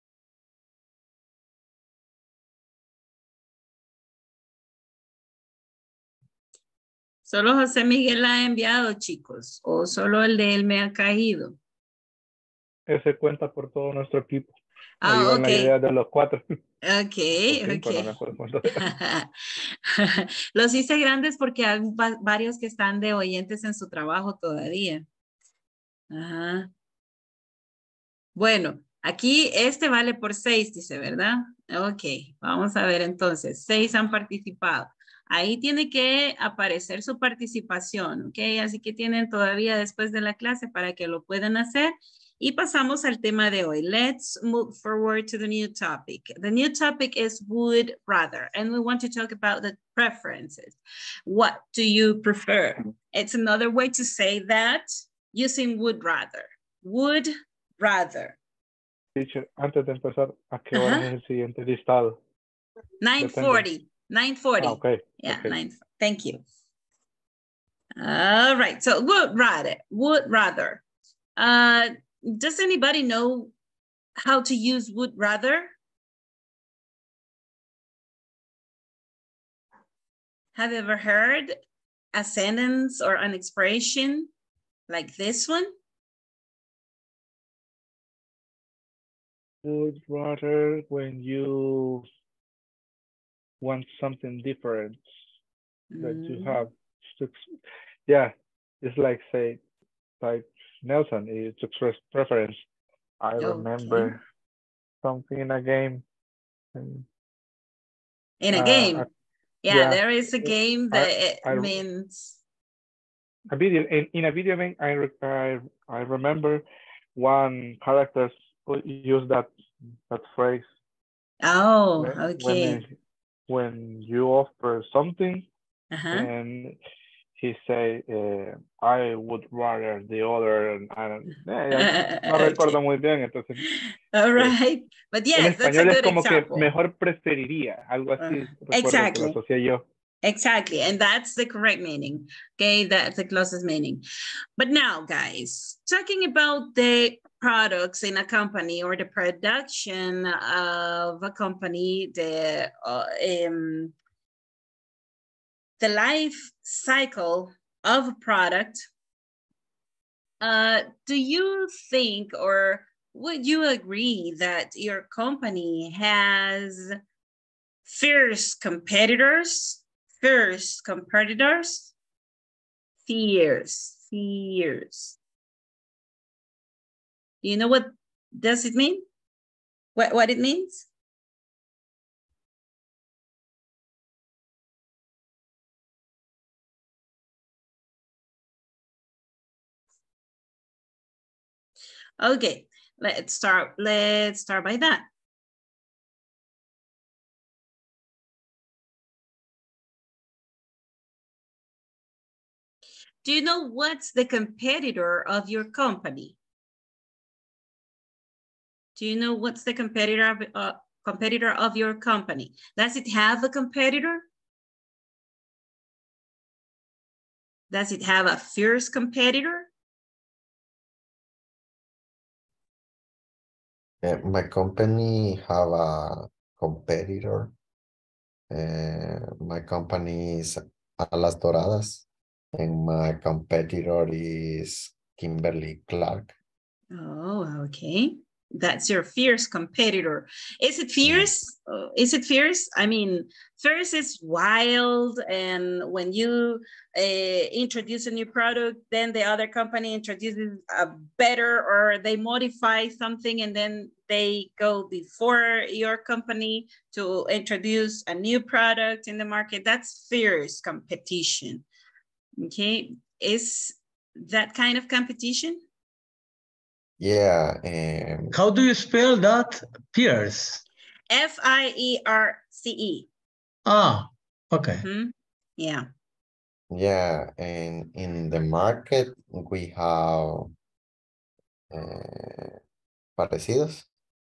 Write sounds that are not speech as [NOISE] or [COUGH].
Solo José Miguel ha enviado, chicos, o solo el de él me ha caído. Ese cuenta por todo nuestro equipo. Ah. La idea de los cuatro. [LAUGHS] Ok, ok. [LAUGHS] [LAUGHS] los hice grandes porque hay varios que están de oyentes en su trabajo todavía. Ajá. Bueno, aquí este vale por seis, dice, ¿verdad? Ok, vamos a ver entonces. Seis han participado. Ahí tiene que aparecer su participación, ¿ok? Así que tienen todavía después de la clase para que lo puedan hacer. Y pasamos al tema de hoy. Let's move forward to the new topic. The new topic is would rather, and we want to talk about the preferences. What do you prefer? It's another way to say that using would rather. Would rather. Teacher, antes de empezar, ¿a qué hora uh -huh. es el siguiente listado? 940. 940. Ah, okay. Yeah, okay. nine. Thank you. All right. So would rather, would rather. Uh, does anybody know how to use would rather? Have you ever heard a sentence or an expression like this one? Would rather when you want something different that Mm. you have to, yeah, it's like say, like Nelson, is to express preference. I Okay. remember something in a game. In a uh, game. Yeah, yeah, there is a game that it I- means a video in, in a video game I, I I remember one character use that that phrase oh when, okay. when, when you offer something Uh-huh. and he say uh, I would rather the other and I don't, eh, [LAUGHS] no Okay. recuerdo muy bien entonces All eh, right. But yes, that's a español es good como example. que mejor preferiría algo así Uh, que lo exactly. asocié yo Exactly, and that's the correct meaning. Okay, that's the closest meaning. But now, guys, talking about the products in a company or the production of a company, the uh, um, the life cycle of a product. Uh, do you think or would you agree that your company has fierce competitors fierce competitors, fierce, fierce. Do you know what does it mean? What, what it means? Okay, let's start, let's start by that. Do you know what's the competitor of your company? Do you know what's the competitor of, uh, competitor of your company? Does it have a competitor? Does it have a fierce competitor? Uh, my company have a competitor. Uh, my company is Alas Doradas and my competitor is Kimberly Clark. Oh, okay. That's your fierce competitor. Is it fierce? Uh, is it fierce? I mean, fierce is wild, and when you uh, introduce a new product, then the other company introduces a better, or they modify something, and then they go before your company to introduce a new product in the market. That's fierce competition. Okay, is that kind of competition? Yeah. Um, How do you spell that? Pierce. F I E R C E. Ah, okay. Mm -hmm. Yeah. Yeah, and in the market we have uh, parecidos.